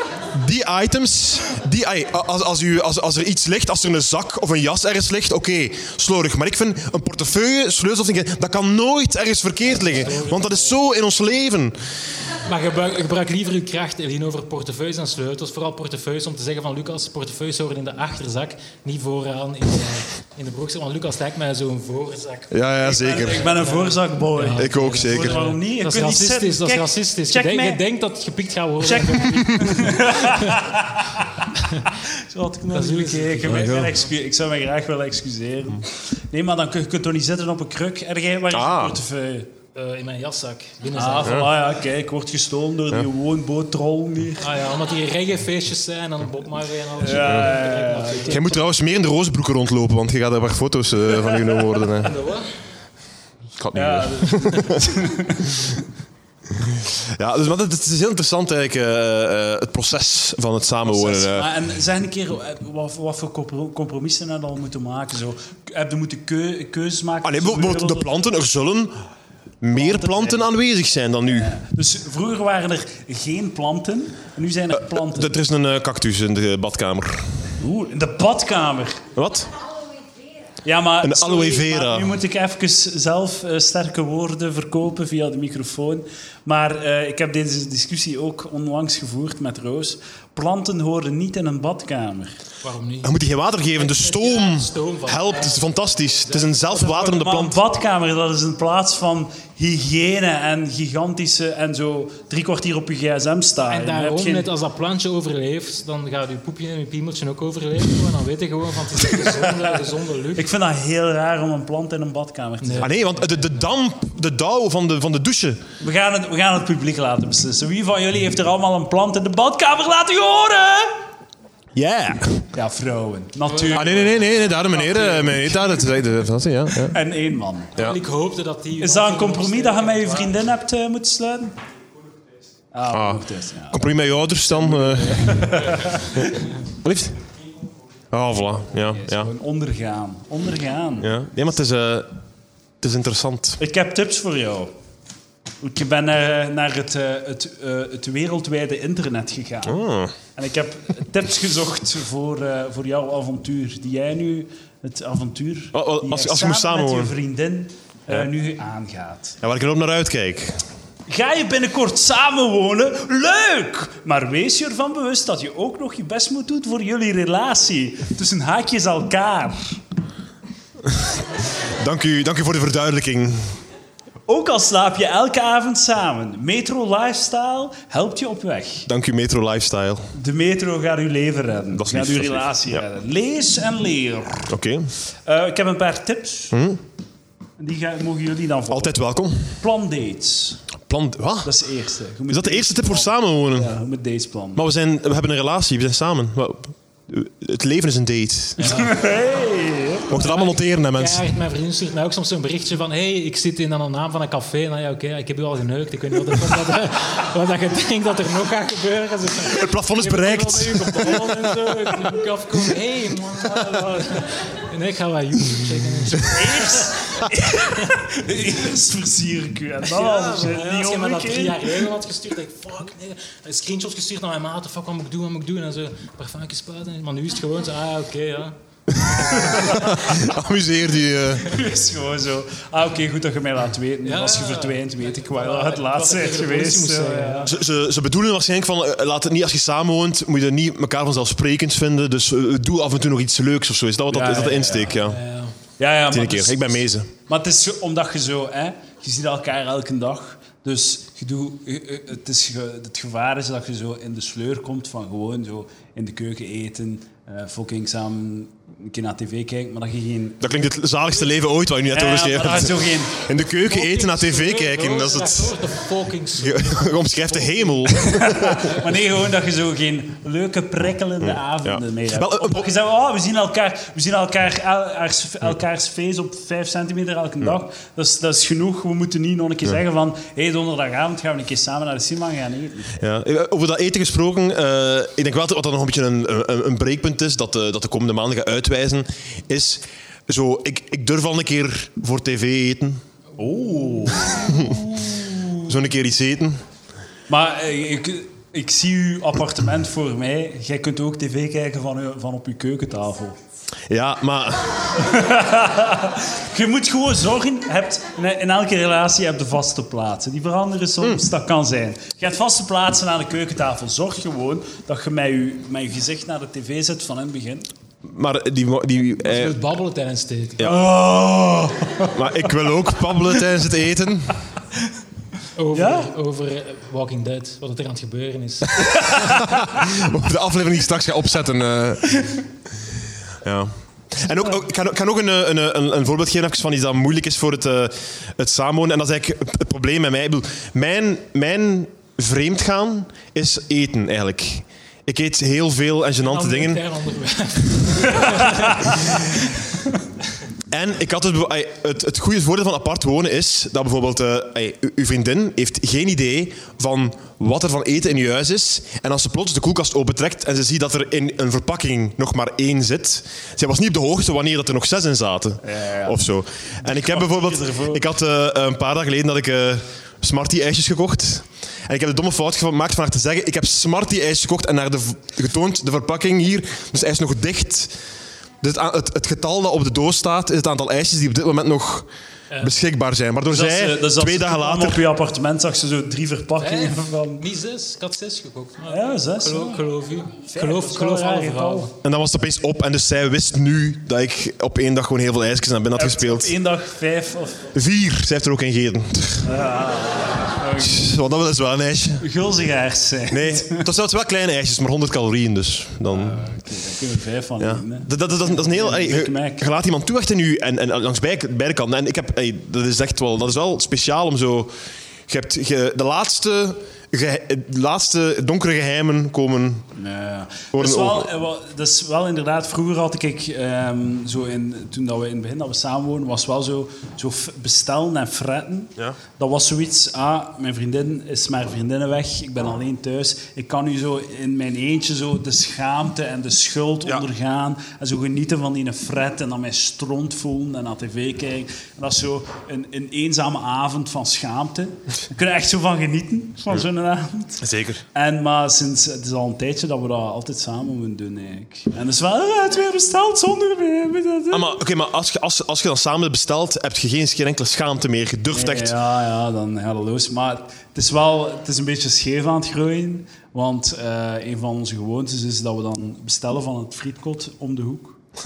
die items, die, ai, als, als, u, als, als er iets ligt, als er een zak of een jas ergens ligt, oké, slordig. Maar ik vind een portefeuille, sleutels, of dingen, dat kan nooit ergens verkeerd liggen. Want dat is zo in ons leven. Maar gebruik, gebruik liever uw kracht, Eline, over portefeuilles en sleutels. Vooral portefeuilles, om te zeggen van Lucas, portefeuilles horen in de achterzak, niet vooraan in de, in de broekzak. Want Lucas lijkt mij zo'n voorzak. Ja, ja, Ik zeker. ben een voorzakboy. Ik ook, zeker. Waarom niet? Je Dat is kunt niet racistisch, zitten. dat is Kijk, racistisch. Je, Check denkt- mij. je denkt dat het gepikt gaat worden. Check Zo had ik nog Dat is niet goed. gekeken. Ik, ben excu- ik zou mij graag willen excuseren. Nee, maar dan kun je kunt toch niet zitten op een kruk? Ergens waar is Ah. je portefeuille? Eh, in mijn jaszak, binnenzak. Ah, voilà, ja, kijk, wordt gestolen door die woonboottrollen hier. Ah ja, omdat hier regenfeestjes zijn en Bob Marley en alles. Ja, ja, ja. Jij moet trouwens meer in de rozenbroeken rondlopen, want je gaat er wat foto's eh, van genomen worden. Hè. Ik had niet meer. Ja, dus- Ja, dus, maar het is heel interessant eigenlijk, eh, eh, het proces van het samenwonen. eh. maar en zeg een keer, eh, wat, wat voor compro- compromissen heb je al moeten maken? Zo? Heb je moeten keu- keuzes maken? Ah, nee, tussen bijvoorbeeld de werelden? planten, er zullen meer planten aanwezig zijn dan nu. Dus vroeger waren er geen planten, en nu eh, zijn er planten. Er is een eh, cactus in de badkamer. Oeh, in de badkamer. Wat? Aloe vera. Ja, maar, Een aloe vera. maar nu moet ik even zelf eh, sterke woorden verkopen via de microfoon. Maar eh, ik heb deze discussie ook onlangs gevoerd met Roos. Planten horen niet in een badkamer. Waarom niet? Dan moet je geen water geven. De stoom stoom van- helpt. Het is fantastisch. Het is een zelfwaterende Maar plant. een badkamer, dat is een plaats van hygiëne en gigantische... En zo drie kwartier op je gsm staan. En Je hebt daarom, geen- net als dat plantje overleeft, dan gaat uw poepje en uw piemeltje ook overleven. En dan weet je gewoon van, het is een gezonde, gezonde lucht. Ik vind dat heel raar om een plant in een badkamer te zetten. Ah nee, want de, de damp, de dauw van de, van de douche. We gaan, het, we gaan het publiek laten beslissen. Wie van jullie heeft er allemaal een plant in de badkamer laten horen? Ja. Ja, vrouwen. Natuurlijk. Ah nee, nee, nee, nee, nee daar meneer. eh, meneer daar, dat is echt- dat is- ja, ja. En één man. Ik hoopte dat die... Is dat een compromis dat je met je vriendin hebt eh, moeten sluiten? Ah, Ah. goed, dus, ja. Compromis met je ouders dan. eh. Liefst? Ah, voilà. Ja, ja, Gewoon ondergaan. Ondergaan. ja. Nee, maar het is, eh, het is interessant. Ik heb tips voor jou. Ik ben naar, naar het, eh, het, eh, het wereldwijde internet gegaan. Ah. En ik heb tips gezocht voor, eh, voor jouw avontuur. Die jij nu, het avontuur, Oh, oh, die als- jij als we moest samen met je samenwonen. vriendin eh, nu aangaat. Ja, waar ik er ook naar uitkijk. Ga je binnenkort samenwonen? Leuk! Maar wees je ervan bewust dat je ook nog je best moet doen voor jullie relatie. Tussen haakjes elkaar. Dank u, dank u voor de verduidelijking. Ook al slaap je elke avond samen. Metro Lifestyle helpt je op weg. Dank u, Metro Lifestyle. De metro gaat uw leven redden. Dat is gaat lief, uw dat is lief. relatie Ja. redden. Lees en leer. Oké. Eh, ik heb een paar tips. Hm? En Die ga- mogen jullie dan volgen. Altijd welkom. Plan dates. Plan... Wat? Dat is de eerste. Je moet Is dat de eerste tip voor samenwonen? Ja, je moet dates plannen. Maar we, zijn, we hebben een relatie, we zijn samen. Wel, Het leven is een date. Hey. We moeten het allemaal noteren, hè, mensen. Ja, mijn vriendin stuurt mij ook soms zo'n berichtje van... hey, ik zit in aan de naam van een café. Nou ja, oké, ik heb u al geneukt. Ik weet niet wat, er, wat, er- wat dat je denkt dat er nog gaat gebeuren. Zo van, Het plafond is ik ben bereikt. wel bij u gevallen en zo. Ik moet afkomen. Hé, hey, man. En ik ga wel YouTube checken. en zo. Eerst, eerst versier ik u en dan Ja, alles. maar hè. ja, Niet als je me dat drie jaar omgekeerd. geleden had gestuurd, dacht ik, fuck, nee. Een screenshot gestuurd naar mijn maat, fuck, wat moet ik doen, wat moet ik doen? En zo, parfumtjes spuiten. Maar nu is het gewoon zo, ah, oké, ja. Amuseer die. eh. is gewoon zo. Ah, oké, goed dat je mij laat weten. Ja. Als je verdwijnt, weet ik wel. Ja, het laatste wat bent ik tegen de politie geweest. moest eh, zeggen, ja. Ze, ze, ze bedoelen waarschijnlijk van, eh, laat het niet als je samenwoont, moet je niet elkaar vanzelfsprekend vinden. Dus eh, doe af en toe nog iets leuks of zo. Is dat, wat dat, Ja, is dat de ja, ja, insteek? Ja. Ja. Ja, ja, Tiende maar dus het keer. is- Ik ben mezen. Maar het is zo- omdat je zo, hè, je ziet elkaar elke dag. Dus je doet, je- je- het, is, ge- het gevaar is dat je zo in de sleur komt van gewoon zo in de keuken eten, eh fucking samen een keer naar tv kijken, maar dat je geen. Dat klinkt het zaligste leven ooit wat je nu net Ja, maar overschreven dat je zo hebt. geen. In de keuken eten, naar tv kijken, dat is het. De fucking s- Je omschrijft de hemel. Maar nee, gewoon dat je zo geen leuke, prikkelende avonden ja. meer hebt. Wel, eh, Of dat je zegt, oh, we zien elkaar, we zien elkaar, el- elkaars- elkaars face op vijf centimeter elke dag. Dat is, dat is genoeg. We moeten niet nog een keer zeggen van, hé, hey, donderdagavond gaan we een keer samen naar de cinema gaan eten. Ja. Over dat eten gesproken, eh, ik denk wel dat wat dat nog een beetje een, een, een breekpunt is, dat de, dat de komende maanden gaat uitwijzen, is zo, ik, ik durf al een keer voor tv eten. Oh. Zo'n keer iets eten. Maar eh, ik, ik zie uw appartement voor mij. Jij kunt ook tv kijken van, uw- van op uw keukentafel. Ja, maar Je moet gewoon zorgen, je hebt, in in elke relatie heb je vaste plaatsen. Die veranderen soms, Hmm. dat kan zijn. Je hebt vaste plaatsen aan de keukentafel. Zorg gewoon dat je met je, met je gezicht naar de tv zit van in het begin. maar, die, mo- die, eh, Je moet babbelen tijdens het eten. Oh. maar ik wil ook babbelen tijdens het eten. Over, Ja? over eh, Walking Dead, wat er aan het gebeuren is. Over de aflevering die ik straks ga opzetten. eh. Ja. En ook, ook, ik ga, ik ga nog een, eh, een, eh, een, een voorbeeld geven even van iets dat moeilijk is voor het, eh, het samenwonen. En dat is eigenlijk het- het probleem met mij. Ik bedoel, mijn, mijn vreemdgaan is eten, eigenlijk. Ik eet heel veel en gênante dingen. Ander onderwerp. En ik had het, be- ai, het, het goede voordeel van apart wonen is dat bijvoorbeeld eh, ai, u- uw vriendin heeft geen idee van wat er van eten in uw huis is. En als ze plots de koelkast opentrekt en ze ziet dat er in een verpakking nog maar één zit, zij was niet op de hoogte wanneer dat er nog zes in zaten. Of zo. En ik heb bijvoorbeeld, ik had eh, een paar dagen geleden dat ik eh, Smarty ijsjes gekocht. En ik heb de domme fout gemaakt van haar te zeggen, ik heb Smarty ijsjes gekocht en naar de v- getoond de verpakking hier, dus hij is nog dicht. Dus het, a- het, het getal dat op de doos staat, is het aantal ijsjes die op dit moment nog beschikbaar zijn. Waardoor Dus als zij ze- dus als twee ze dagen kwam later... Op je appartement zag ze zo drie verpakkingen Vijf. van. Niet zes, ik had zes gekocht. maar- Ja, zes, Geloof, ja. geloof u. dat Geloof, is wel geloof een raar alle verhalen. getal. En dan was het opeens op. En dus zij wist nu dat ik op één dag gewoon heel veel ijsjes naar binnen had Op gespeeld. één dag vijf. Of, Vier. Zij heeft er ook een gegeten. Tch, Want dat is wel een ijsje. gulzigaars zijn. Nee, het was wel kleine ijsjes, maar 100 calorieën dus. Dan, Oké, daar kunnen we vijf van ja. doen, Ehm, hè. dat, dat, dat, dat is een heel... ey, Big Je Mac. je laat iemand toe echt in u en, en langs beide, beide kanten. En ik heb... ey, dat, is echt wel, dat is wel speciaal om zo... Je hebt je- de laatste gehe- de laatste donkere geheimen komen. Ja. Voor Dat is een wel, ogen. eh, wel- dat is wel inderdaad, vroeger had ik ehm, zo in, toen dat we in het begin dat we samen woonden, was wel zo, zo f- bestellen en fretten. Ja. Dat was zoiets, ah, mijn vriendin is maar vriendinnen weg, ik ben alleen thuis. Ik kan nu zo in mijn eentje zo de schaamte en de schuld Ja. ondergaan. En zo genieten van die fret en dan mij stront voelen en naar tv kijken. En dat is zo een, een eenzame avond van schaamte. We kunnen echt zo van genieten, van zo'n avond. Zeker. En maar sinds, het is al een tijdje dat we dat altijd samen moeten doen eigenlijk. En het is wel, eh, het weer besteld zonder eh, me. Ah, maar oké, maar als je, als, als je dan samen bestelt, heb je geen, geen enkele schaamte meer. Je durft echt. Ja, ja, dan gaat het los. Maar het is wel, het is een beetje scheef aan het groeien. Want eh, een van onze gewoontes is dat we dan bestellen van het frietkot om de hoek.